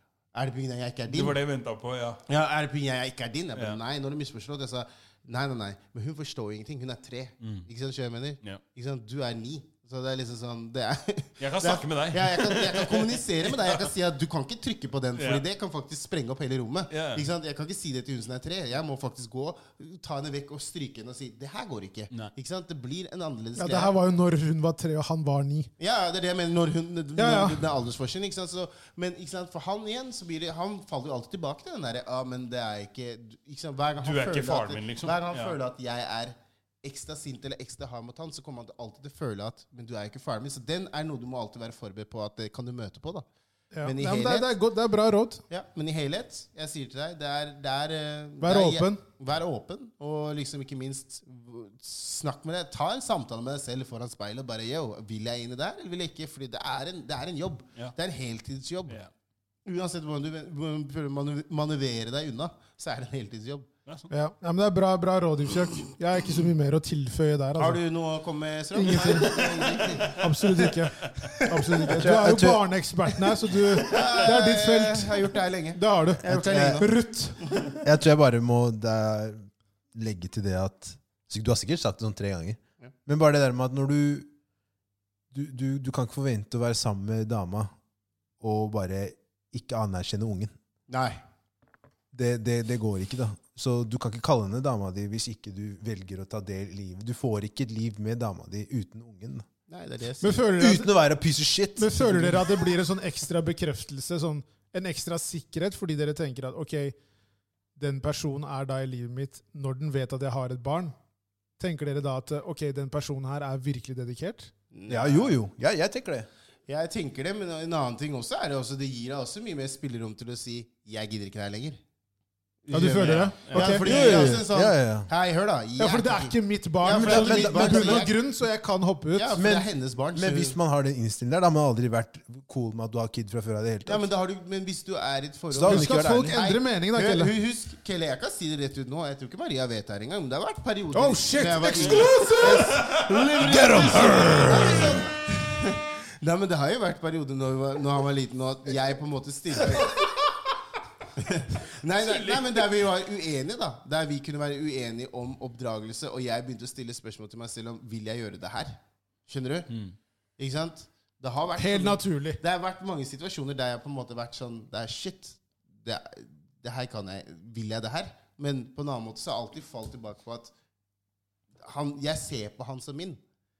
Er det pga. jeg ikke er din? Det var det jeg venta på, ja. Ja, er det på grunn av jeg ikke er din? Jeg bare, Ja. Nei, nå har du misforstått. Jeg sa nei, nei, nei. Men hun forstår jo ingenting. Hun er tre. Ikke sant, skjønner du hva jeg mener? Mm. Ja. Ikke sant, Du er ni. Så det er liksom sånn det er, Jeg kan det er- snakke med deg. Ja, jeg kan, jeg kan kommunisere med deg. Jeg kan si at du kan ikke trykke på den, Fordi Ja. det kan faktisk sprenge opp hele rommet. Ja. Ikke sant, Jeg kan ikke si det til hun som er tre. Jeg må faktisk gå, ta henne vekk og stryke henne og si det her går ikke. Nei. Ikke sant, Det blir en annerledes Ja, greie. Det her var jo når hun var tre og han var ni. Ja, det er det jeg mener. Når hun, Ja, ja. Når den er aldersforskjellen. Ikke sant? Så, men ikke sant? for han igjen, så blir det, han faller jo alltid tilbake til den derre Ja, men det er ikke, ikke sant? Hver gang han Du er ikke føler faren at, min, liksom. Hver gang han Ja. føler at jeg er ekstra sint eller ekstra hard mot han, så kommer han til alltid til å føle at Men du er ikke faren min. Så den er noe du må alltid være forberedt på at det kan du møte på, da. Ja. Men i Ja, men det, er, helhet- det, er godt, det er bra råd. Ja, men i helhet, jeg sier til deg, det er, det er eh, Vær det er, åpen. Vær åpen, og liksom ikke minst v- snakk med deg. Ta en samtale med deg selv foran speilet. og Bare yo, vil jeg inn i det her, eller vil jeg ikke? Fordi det er en, det er en jobb. Ja. Det er en heltidsjobb. Ja. Uansett hvordan du hvordan du prøver å manu- manøvrere deg unna, så er det en heltidsjobb. Det er sant. Ja, ja men Det er bra, bra råd, Ifjok. Jeg har ikke så mye mer å tilføye der. Har Altså. du noe å komme med, Strøm? Ingenting. Absolutt ikke. Absolutt ikke. Du er jo jeg tror- barneeksperten her, så du, det er ditt felt. Jeg har gjort det her lenge. Det har du. Jeg har gjort det her lenge nå. Ruth. altså, Jeg tror jeg bare må da legge til det at Du har sikkert sagt det sånn tre ganger, Ja. Men bare det der med at når du du, du du kan ikke forvente å være sammen med dama og bare ikke anerkjenne ungen. Nei. Det, det, det går ikke, da. Så du kan ikke kalle henne dama di hvis ikke du velger å ta del i livet. Du får ikke et liv med dama di uten ungen. da. Nei, det er det jeg Men sier. føler, dere at, Uten å være a piece of shit! men føler dere at det blir en sånn ekstra bekreftelse, sånn, en ekstra sikkerhet, fordi dere tenker at ok, den personen er da i livet mitt når den vet at jeg har et barn? Tenker dere da at ok, den personen her er virkelig dedikert? Ja, jo, jo. Ja, jeg tenker det. Jeg tenker det, men en annen ting også er det også, det gir deg også mye mer spillerom til å si 'jeg gidder ikke det her lenger'. Ja, du føler det? Ja, Ok. fordi Jo, det er jo, også en sånn ja, ja, ja. Hei, hør, da. Ja, for jeg- det er ikke mitt Ja, barn, for men det er det mitt er barn. av bunn og grunn, så jeg kan hoppe ut. Ja, for Men- det er hennes barn. Men så- hvis man har den innstillingen der, da har man aldri vært cool med at du har kid fra før av i det hele ja, tatt. men, da har du, men hvis du er i et forhold Så da har hun Husk at folk endrer mening, da, Kelle. Hør, Husk, Kelle, jeg kan si det rett ut nå. Jeg tror ikke Maria vet det her engang. Men det har vært perioder Oh, shit! når jeg var yngre. Get him! Nei, men det har jo vært perioder når, vi var- når han var liten, og at jeg på en måte stilte Nei, nei, nei, men der vi var uenige, da. Der vi kunne være uenige om oppdragelse, og jeg begynte å stille spørsmål til meg selv om vil jeg gjøre det her. Skjønner du? Ikke sant? Det har vært Mm. Helt naturlig. Det har vært mange situasjoner der jeg på en måte har vært sånn Det er shit. Det, er- det her kan jeg. Vil jeg det her? Men på en annen måte så har jeg alltid falt tilbake på at han, jeg ser på han som min.